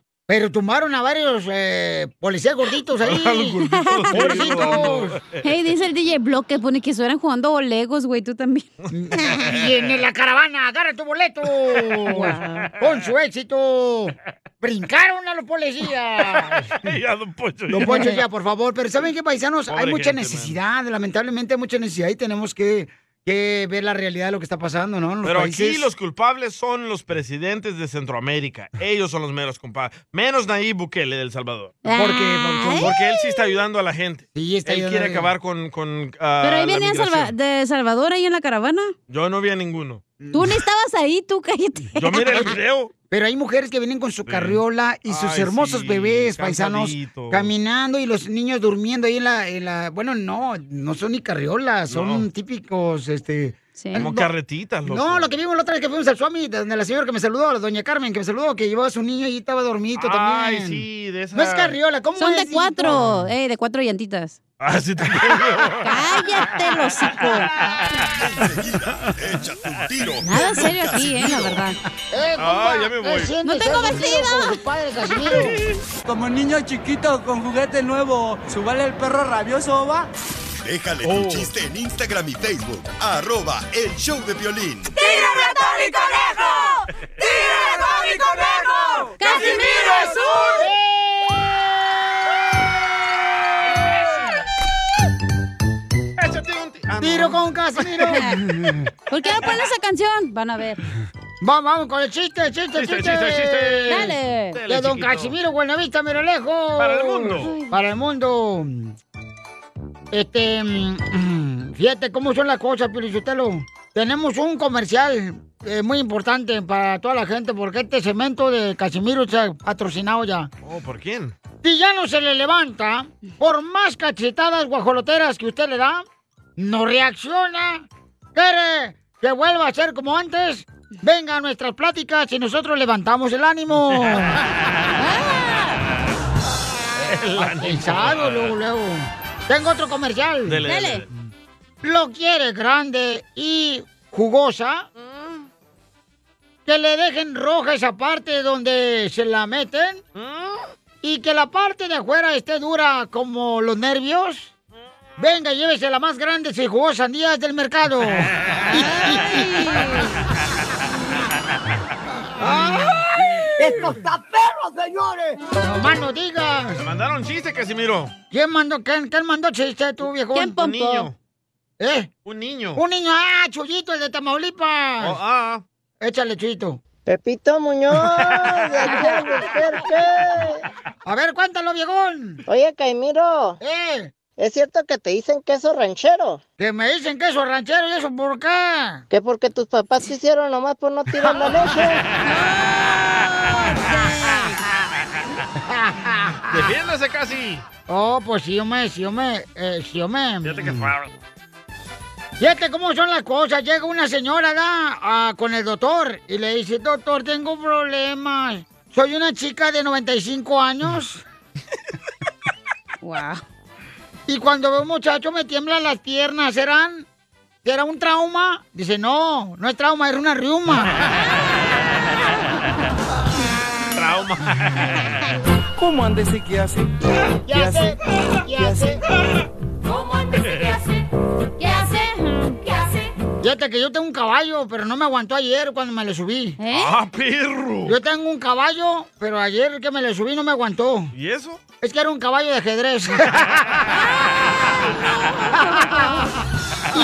Pero tumbaron a varios eh, policías gorditos ahí. A los gorditos, sí, Pobrecitos. Hey, dice el DJ Block que pone que estuvieran jugando o Legos, güey, tú también. Viene la caravana, agarra tu boleto. Con su éxito. Brincaron a los policías. ya, don Poncho. Los Poncho, ya, por favor. Pero ¿saben qué, paisanos? Pobre hay mucha gente, necesidad, lamentablemente hay mucha necesidad y tenemos que, que ver la realidad de lo que está pasando, ¿no? En los Pero aquí países. los culpables son los presidentes de Centroamérica. Ellos son los meros culpables. Menos Nayib Bukele del Salvador. ¿Por qué, Papuchón? Porque él sí está ayudando a la gente. está él ayudando quiere a la acabar con, con ah, Pero ahí la venía migración. Salva- de Salvador ahí en la caravana. Yo no vi a ninguno. Mm. Tú ni estabas ahí, tú cállate. Yo miré el video. Pero hay mujeres que vienen con su carriola y sus Ay, hermosos sí, bebés paisanos cansaditos. caminando y los niños durmiendo ahí en la, en la- Bueno, no, no son ni carriolas, son típicos, este... Como no- carretitas, loco. No, lo que vimos la otra vez que fuimos al Swami, donde la señora que me saludó, la doña Carmen, que me saludó, que llevaba a su niño y estaba dormidito Ay, también. sí, de esa. No es carriola, ¿cómo Son es? de cuatro, eh, de cuatro llantitas. Ah, sí, te- Cállate, el hocico. Échate un tiro. Nada serio aquí, eh, la verdad. Ah, ya me voy. No tengo vestido. Como niño chiquito con juguete nuevo, subale el perro rabioso, va. Déjale tu chiste en Instagram y Facebook. Arroba el show de violín. ¡Tírame a Tony Conejo! ¡Tírame a Tony Conejo! ¡Casimiro es Échate un ti- Ah, no. Tiro con Casimiro. ¿Por qué no ponen esa canción? Van a ver. Vamos, vamos con el chiste, chiste, Chiste, chiste. chiste, chiste. Dale. De Dale, don chiquito. Casimiro Buenavista, mira lejos. Para el mundo. Para el mundo. Este, mm, fíjate cómo son las cosas, Pirisotelo. Tenemos un comercial eh, muy importante para toda la gente porque este cemento de Casimiro está patrocinado ya. Oh, ¿por quién? Si ya no se le levanta, por más cachetadas guajoloteras que usted le da, no reacciona. ¿Quiere que vuelva a ser como antes? Venga a nuestras pláticas y nosotros levantamos el ánimo. Pensado, Ah, luego, luego. Tengo otro comercial. Dele, dele, Dele. Lo quiere grande y jugosa. Que le dejen roja esa parte donde se la meten. Y que la parte de afuera esté dura como los nervios. Venga, llévese la más grande y jugosa sandías del mercado. ¡Esto está perro, señores! Nomás no digas. Me mandaron chiste, Casimiro. ¿Quién mandó, quién, quién mandó chiste tú, viejo? ¿Quién, Un Pompo? niño. ¿Eh? Un niño. Un niño. Ah, Chuyito, el de Tamaulipas. ah. Échale, Chuyito. Pepito Muñoz, de aquí al desperque. A ver, cuéntalo, viejón. Oye, Caimiro. Eh. ¿Es cierto que te dicen queso ranchero? Que me dicen queso ranchero y eso por acá. Que porque tus papás te hicieron nomás por no tirar la leche. Defiéndase casi. Oh, pues sí, hombre, sí, hombre, eh, sí, hombre. Fíjate que fueron. Fíjate cómo son las cosas. Llega una señora da, ah, con el doctor y le dice, doctor, tengo problemas. Soy una chica de 95 años. wow. Y cuando veo un muchacho me tiemblan las piernas, ¿serán? ¿Será un trauma? Dice, no, no es trauma, es una riuma. Trauma. ¿Cómo andes y qué hace? Ya sé, ya sé. ¿Cómo andes y qué hace? ¿Qué hace? ¿Qué hace? Fíjate que yo tengo un caballo, pero no me aguantó ayer cuando me le subí. ¡Ah, perro! Yo tengo un caballo, pero ayer que me le subí no me aguantó. ¿Y eso? Es que era un caballo de ajedrez.